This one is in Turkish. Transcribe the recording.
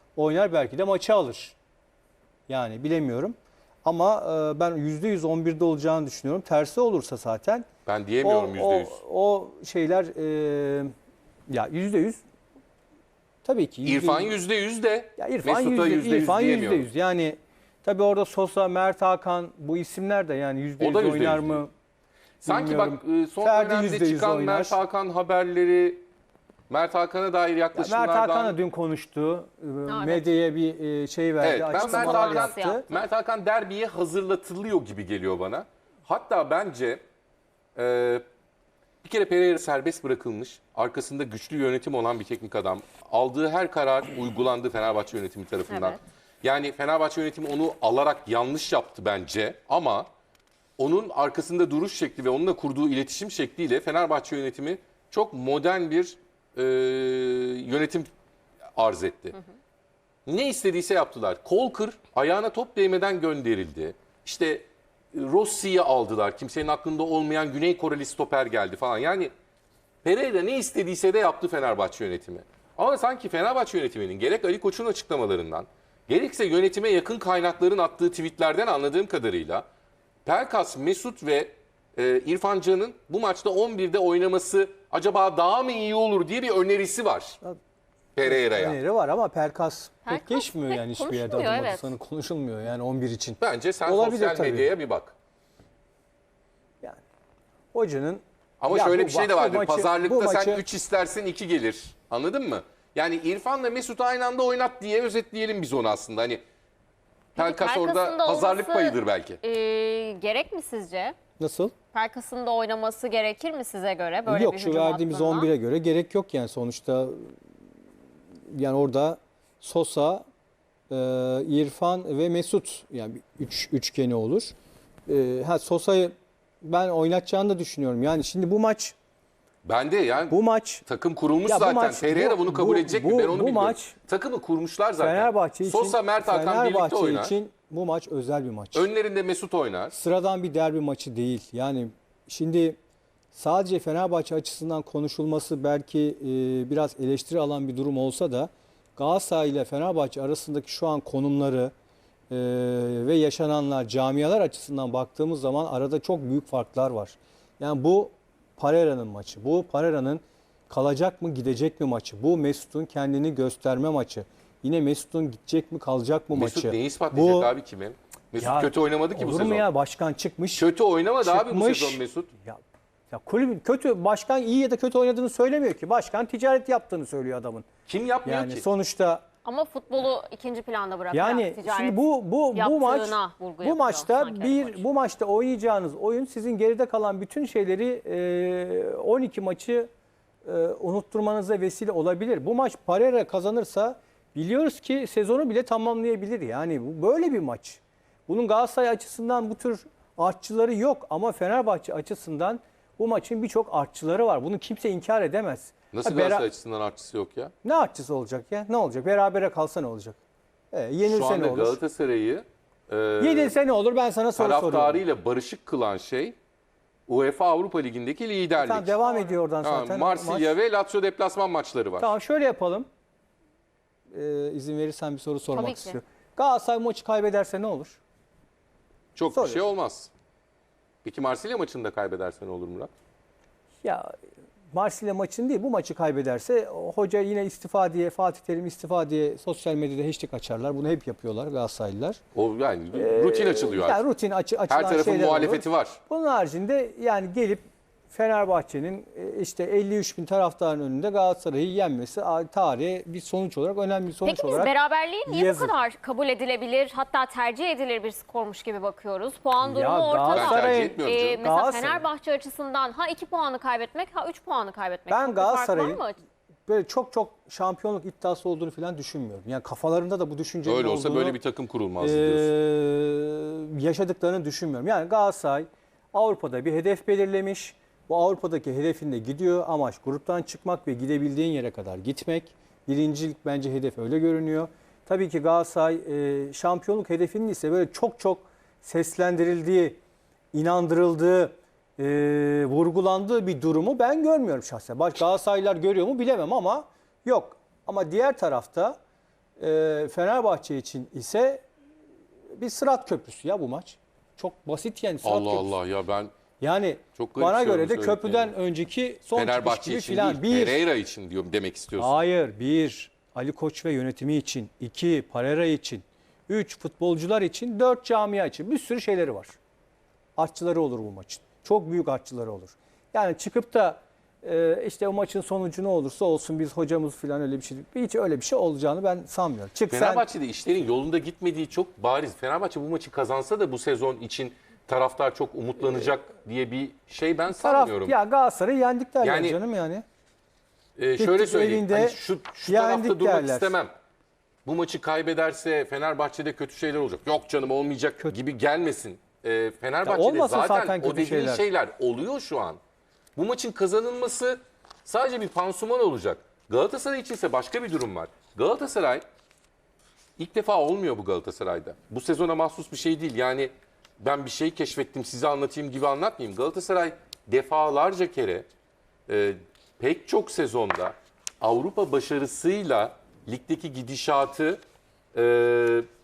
oynar belki de maçı alır. Yani bilemiyorum. Ama e, ben %100 11'de olacağını düşünüyorum. Tersi olursa zaten Ben o, diyemiyorum o, yüz. o şeyler e, ya %100 tabii ki. %100 İrfan yüzde yüz de ya İrfan Mesut'a yüzde, yüzde yüz İrfan diyemiyorum. yüzde yüz. Yani tabii orada Sosa, Mert Hakan bu isimler de yani yüzde O yüz da yüzde oynar yüz mı? Sanki bak Bilmiyorum. e, son Ferdi dönemde çıkan oynar. Mert Hakan haberleri, Mert Hakan'a dair Ya yaklaşımlardan... Mert Hakan da dün konuştu. Evet. Medyaya bir e, şey verdi, Evet, ben Mert Hakan, yaptı. Mert Hakan derbiye hazırlatılıyor gibi geliyor bana. Hatta bence e, bir kere Pereira serbest bırakılmış. Arkasında güçlü yönetim olan bir teknik adam. Aldığı her karar uygulandı Fenerbahçe yönetimi tarafından. Evet. Yani Fenerbahçe yönetimi onu alarak yanlış yaptı bence ama onun arkasında duruş şekli ve onunla kurduğu iletişim şekliyle Fenerbahçe yönetimi çok modern bir e, yönetim arz etti. Ne istediyse yaptılar. Kol kır, ayağına top değmeden gönderildi. İşte Rossi'yi aldılar. Kimsenin aklında olmayan Güney Koreli stoper geldi falan. Yani Pereira ne istediyse de yaptı Fenerbahçe yönetimi. Ama sanki Fenerbahçe yönetiminin gerek Ali Koç'un açıklamalarından, gerekse yönetime yakın kaynakların attığı tweetlerden anladığım kadarıyla Pelkas, Mesut ve e, İrfan Can'ın bu maçta 11'de oynaması acaba daha mı iyi olur diye bir önerisi var. Pereira'ya. Öneri var ama Perkas pek Perkas geçmiyor pek yani hiçbir yerde konuşulmuyor, adım evet. atılsanı konuşulmuyor yani 11 için. Bence sen Olabilir sosyal tabii. medyaya bir bak. Yani hocanın Ama Ya şöyle bu bir şey bak- de bu vardır. maçı- Pazarlıkta bu sen maçı- 3 istersin 2 gelir. Anladın mı? Yani İrfan'la Mesut'u aynı anda oynat diye özetleyelim biz onu aslında. Hani Pelkas orada Pelkas'ın da pazarlık olması- payıdır belki. Ee, gerek mi sizce? Nasıl? Perkas'ın da oynaması gerekir mi size göre? Böyle yok bir şu verdiğimiz hattına? 11'e göre gerek yok yani sonuçta yani orada Sosa, e, İrfan ve Mesut yani bir üç üçgeni olur. E, ha Sosa'yı ben oynatacağını da düşünüyorum. Yani şimdi bu maç Ben de yani bu maç takım kurulmuş Ya bu zaten. maç- Pereira bu- bunu kabul bu- edecek mi? bu- Ben onu bu bilmiyorum. maç- Takımı kurmuşlar zaten. Fenerbahçe için Sosa, Mert Hakan birlikte Fenerbahçe oynar. için bu maç özel bir maç. Önlerinde Mesut oynar. sıradan bir derbi maçı değil. Yani şimdi sadece Fenerbahçe açısından konuşulması belki e, biraz eleştiri alan bir durum olsa da Galatasaray ile Fenerbahçe arasındaki şu an konumları e, ve yaşananlar camialar açısından baktığımız zaman arada çok büyük farklar var. Yani bu Parera'nın maçı. Bu Parera'nın kalacak mı gidecek mi maçı. Bu Mesut'un kendini gösterme maçı. Yine Mesut'un gidecek mi kalacak mı Mesut maçı. neyi ispatlayacak Bu- abi kime? Mesut Ya, kötü oynamadı ki bu Olur sezon. mu ya başkan çıkmış. Kötü oynamadı abi bu Çıkmış. sezon Mesut. Ya, ya kulübün kötü başkan iyi ya da kötü oynadığını söylemiyor ki. Başkan ticaret yaptığını söylüyor adamın. Kim yapmıyor Yani ki? sonuçta Ama futbolu ikinci planda bırakarak yani ticaret şimdi bu bu bu maç bu maçta bir bu maçta oynayacağınız oyun sizin geride kalan bütün şeyleri e, 12 maçı e, unutturmanıza vesile olabilir. Bu maç Parera kazanırsa biliyoruz ki sezonu bile tamamlayabilir. Yani bu böyle bir maç. Bunun Galatasaray açısından bu tür artçıları yok ama Fenerbahçe açısından bu maçın birçok artçıları var. Bunu kimse inkar edemez. Nasıl Ha, Galatasaray açısından artçısı yok ya? Ne artçısı olacak ya? Ne olacak? Berabere kalsa ne olacak? E, yenilse ne olur? Galatasaray'ı e, Yenilse ne olur? Ben sana soru soruyorum. taraftarıyla barışık kılan şey UEFA Avrupa Ligi'ndeki liderlik. Tamam devam ediyor oradan Ha, zaten. Marsilya Maç. ve Lazio deplasman maçları var. Tamam şöyle yapalım. Ee, izin verirsen bir soru sormak Tabii ki. istiyorum. Galatasaray maçı kaybederse ne olur? Çok bir Soruyorum. şey olmaz. Peki Marsilya maçında kaybederse ne olur Murat? Ya Marsilya maçını değil bu maçı kaybederse hoca yine istifa diye Fatih Terim istifa diye sosyal medyada hashtag açarlar. Bunu hep yapıyorlar Galatasaraylılar. O yani rutin açılıyor Yani artık. rutin açı, açılan Her tarafın şeyler muhalefeti olur. var. Bunun haricinde yani gelip Fenerbahçe'nin e, işte 53 bin taraftarın önünde Galatasaray'ı yenmesi tarihe bir sonuç olarak önemli bir sonuç Peki biz olarak. beraberliği niye yazın. bu kadar kabul edilebilir hatta tercih edilir bir skormuş gibi bakıyoruz. Puan durumu Ya ortada. Ee, canım. mesela Galatasaray- Fenerbahçe açısından ha 2 puanı kaybetmek ha 3 puanı kaybetmek. Ben Galatasaray'ın mı? böyle çok çok şampiyonluk iddiası olduğunu falan düşünmüyorum. Yani kafalarında da bu düşüncenin Öyle olsa olduğunu, böyle bir takım kurulmaz eee, diyorsun. yaşadıklarını düşünmüyorum. Yani Galatasaray Avrupa'da bir hedef belirlemiş. Bu Avrupa'daki hedefinde gidiyor. Amaç gruptan çıkmak ve gidebildiğin yere kadar gitmek. Birincilik bence hedef öyle görünüyor. Tabii ki Galatasaray eee, şampiyonluk hedefinin ise böyle çok çok seslendirildiği, inandırıldığı, e, vurgulandığı bir durumu ben görmüyorum şahsen. Baş Galatasaraylılar görüyor mu bilemem ama yok. Ama diğer tarafta e, Fenerbahçe için ise bir sırat köprüsü ya bu maç. Çok basit yani sırat Allah köprüsü. Allah ya ben Yani Çok bana göre de köprüden önceki son çıkış Fenerbahçe gibi için filan. değil, Bir, Pereira için diyorum demek istiyorsun. Hayır. Bir, Ali Koç ve yönetimi için. iki Parera için. Üç, futbolcular için. Dört, camia için. Bir sürü şeyleri var. Artçıları olur bu maçın. Çok büyük artçıları olur. Yani çıkıp da e, işte o maçın sonucu ne olursa olsun biz hocamız falan öyle bir şey. Hiç öyle bir şey olacağını ben sanmıyorum. Çık sen. Fenerbahçe'de işlerin yolunda gitmediği çok bariz. Fenerbahçe bu maçı kazansa da bu sezon için taraftar çok umutlanacak diye bir şey ben Taraf, sanmıyorum. ya Galatasaray'ı yendik derler Yani- canım yani. Ee, şöyle Gittik söyleyeyim. evinde hani şu şu yendik tarafta durmak derler. istemem. Bu maçı kaybederse Fenerbahçe'de kötü şeyler olacak. Yok canım olmayacak gibi gelmesin. Ee, Fenerbahçe'de Ya olmasın zaten, zaten o kötü dediğin şeyler. şeyler. oluyor şu an. Bu maçın kazanılması sadece bir pansuman olacak. Galatasaray için ise başka bir durum var. Galatasaray ilk defa olmuyor bu Galatasaray'da. Bu sezona mahsus bir şey değil. Yani ben bir şey keşfettim size anlatayım gibi anlatmayayım. Galatasaray defalarca kere e, pek çok sezonda Avrupa başarısıyla ligdeki gidişatı e,